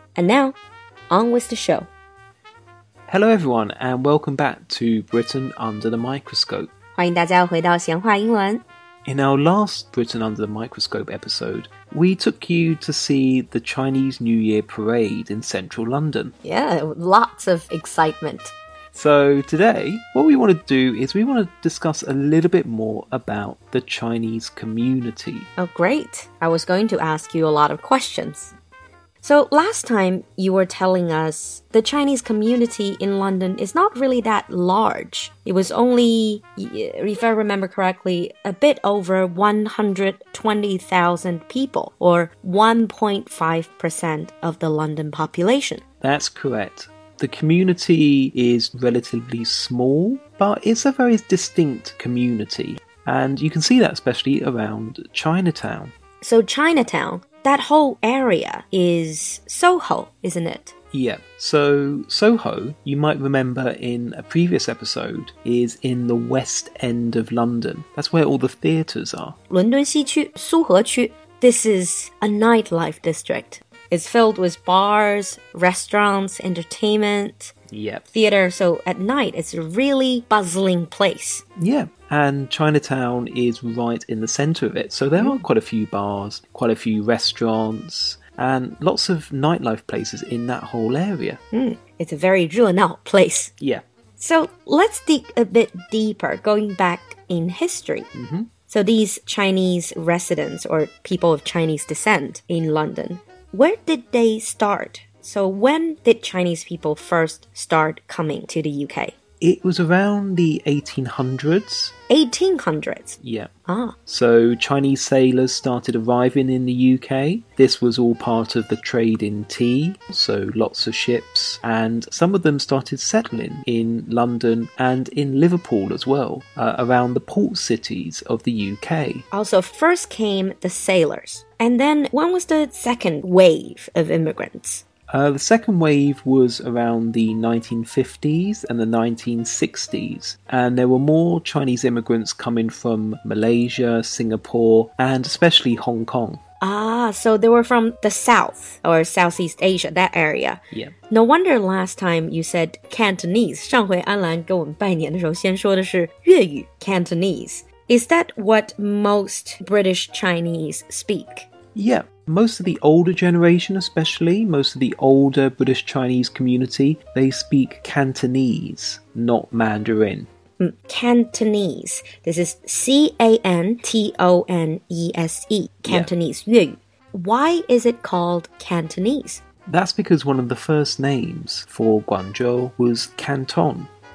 And now, on with the show. Hello, everyone, and welcome back to Britain Under the Microscope. 欢迎大家回到闲话英文。 In our last Britain Under the Microscope episode, we took you to see the Chinese New Year parade in central London. Yeah, lots of excitement. So, today, what we want to do is we want to discuss a little bit more about the Chinese community. Oh, great. I was going to ask you a lot of questions. So, last time you were telling us the Chinese community in London is not really that large. It was only, if I remember correctly, a bit over 120,000 people, or 1.5% of the London population. That's correct. The community is relatively small, but it's a very distinct community. And you can see that especially around Chinatown. So, Chinatown, that whole area is Soho, isn't it? Yeah. So Soho, you might remember in a previous episode, is in the West End of London. That's where all the theatres are. 伦敦西区、苏荷区。This is a nightlife district. It's filled with bars, restaurants, entertainment, Yep. theater. So at night, it's a really bustling place. Yeah. And Chinatown is right in the centre of it. So there are quite a few bars, quite a few restaurants, and lots of nightlife places in that whole area. Hmm, It's a very 热闹 place. Yeah. So let's dig a bit deeper, going back in history. So these Chinese residents or people of Chinese descent in London, where did they start? So when did Chinese people first start coming to the UK? It was around the 1800s. 1800s. Yeah. Ah, So, Chinese sailors started arriving in the UK. This was all part of the trade in tea, so lots of ships, and some of them started settling in London and in Liverpool as well, uh, around the port cities of the UK. also first came the sailors. And then when was the second wave of immigrants? Uh, the second wave was around the 1950s and the 1960s, and there were more Chinese immigrants coming from Malaysia, Singapore, and especially Hong Kong. Ah, so they were from the south or Southeast Asia, that area. Yeah. No wonder last time you said Cantonese. 上回安兰给我们拜年的时候先说的是粤语 Cantonese. Is that what most British Chinese speak? Yeah, most of the older generation, especially, most of the older British Chinese community, they speak Cantonese, not Mandarin. Mm, Cantonese. This is C A N T O N E S E. Cantonese 粤语. Why is it called Cantonese? That's because one of the first names for Guangzhou was Canton.